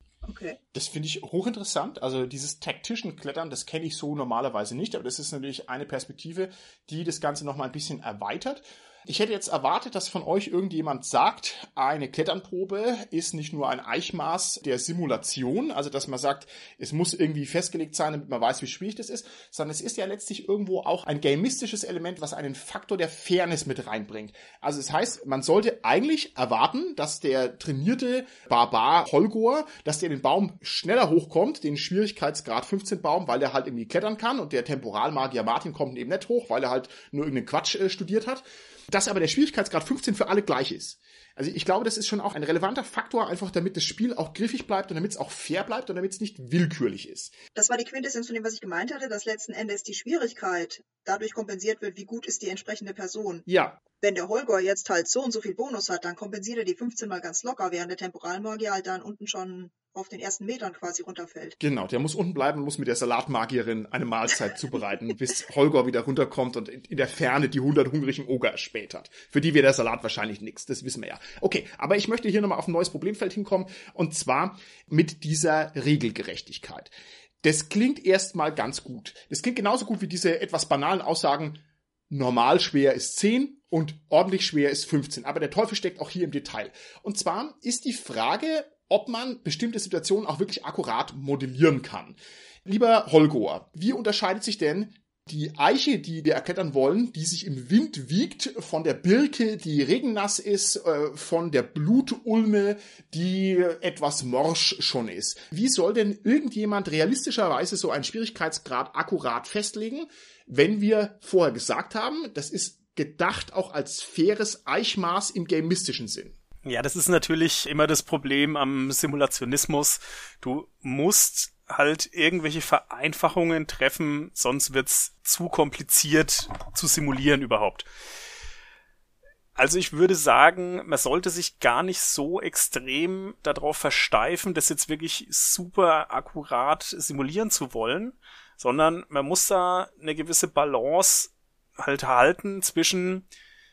Okay. Das finde ich hochinteressant. Also dieses Tactician-Klettern, das kenne ich so normalerweise nicht, aber das ist natürlich eine Perspektive, die das Ganze nochmal ein bisschen erweitert. Ich hätte jetzt erwartet, dass von euch irgendjemand sagt, eine Kletternprobe ist nicht nur ein Eichmaß der Simulation, also dass man sagt, es muss irgendwie festgelegt sein, damit man weiß, wie schwierig das ist, sondern es ist ja letztlich irgendwo auch ein gamistisches Element, was einen Faktor der Fairness mit reinbringt. Also es das heißt, man sollte eigentlich erwarten, dass der trainierte Barbar Holgor, dass der den Baum schneller hochkommt, den Schwierigkeitsgrad 15 Baum, weil er halt irgendwie klettern kann und der Temporalmagier Martin kommt eben nicht hoch, weil er halt nur irgendeinen Quatsch äh, studiert hat dass aber der Schwierigkeitsgrad 15 für alle gleich ist. Also ich glaube, das ist schon auch ein relevanter Faktor, einfach damit das Spiel auch griffig bleibt und damit es auch fair bleibt und damit es nicht willkürlich ist. Das war die Quintessenz von dem, was ich gemeint hatte, dass letzten Endes die Schwierigkeit dadurch kompensiert wird, wie gut ist die entsprechende Person. Ja. Wenn der Holger jetzt halt so und so viel Bonus hat, dann kompensiert er die 15 mal ganz locker, während der Temporalmagier halt dann unten schon auf den ersten Metern quasi runterfällt. Genau, der muss unten bleiben und muss mit der Salatmagierin eine Mahlzeit zubereiten, bis Holger wieder runterkommt und in der Ferne die 100 hungrigen Oger erspäht hat. Für die wäre der Salat wahrscheinlich nichts, das wissen wir ja. Okay, aber ich möchte hier nochmal auf ein neues Problemfeld hinkommen und zwar mit dieser Regelgerechtigkeit. Das klingt erstmal ganz gut. Das klingt genauso gut wie diese etwas banalen Aussagen, normal schwer ist 10 und ordentlich schwer ist 15. Aber der Teufel steckt auch hier im Detail. Und zwar ist die Frage, ob man bestimmte Situationen auch wirklich akkurat modellieren kann. Lieber Holgoer, wie unterscheidet sich denn die Eiche, die wir erklettern wollen, die sich im Wind wiegt, von der Birke, die regennass ist, äh, von der Blutulme, die etwas morsch schon ist. Wie soll denn irgendjemand realistischerweise so einen Schwierigkeitsgrad akkurat festlegen, wenn wir vorher gesagt haben, das ist gedacht auch als faires Eichmaß im gamistischen Sinn? Ja, das ist natürlich immer das Problem am Simulationismus. Du musst halt irgendwelche Vereinfachungen treffen, sonst wird's zu kompliziert zu simulieren überhaupt. Also ich würde sagen, man sollte sich gar nicht so extrem darauf versteifen, das jetzt wirklich super akkurat simulieren zu wollen, sondern man muss da eine gewisse Balance halt halten zwischen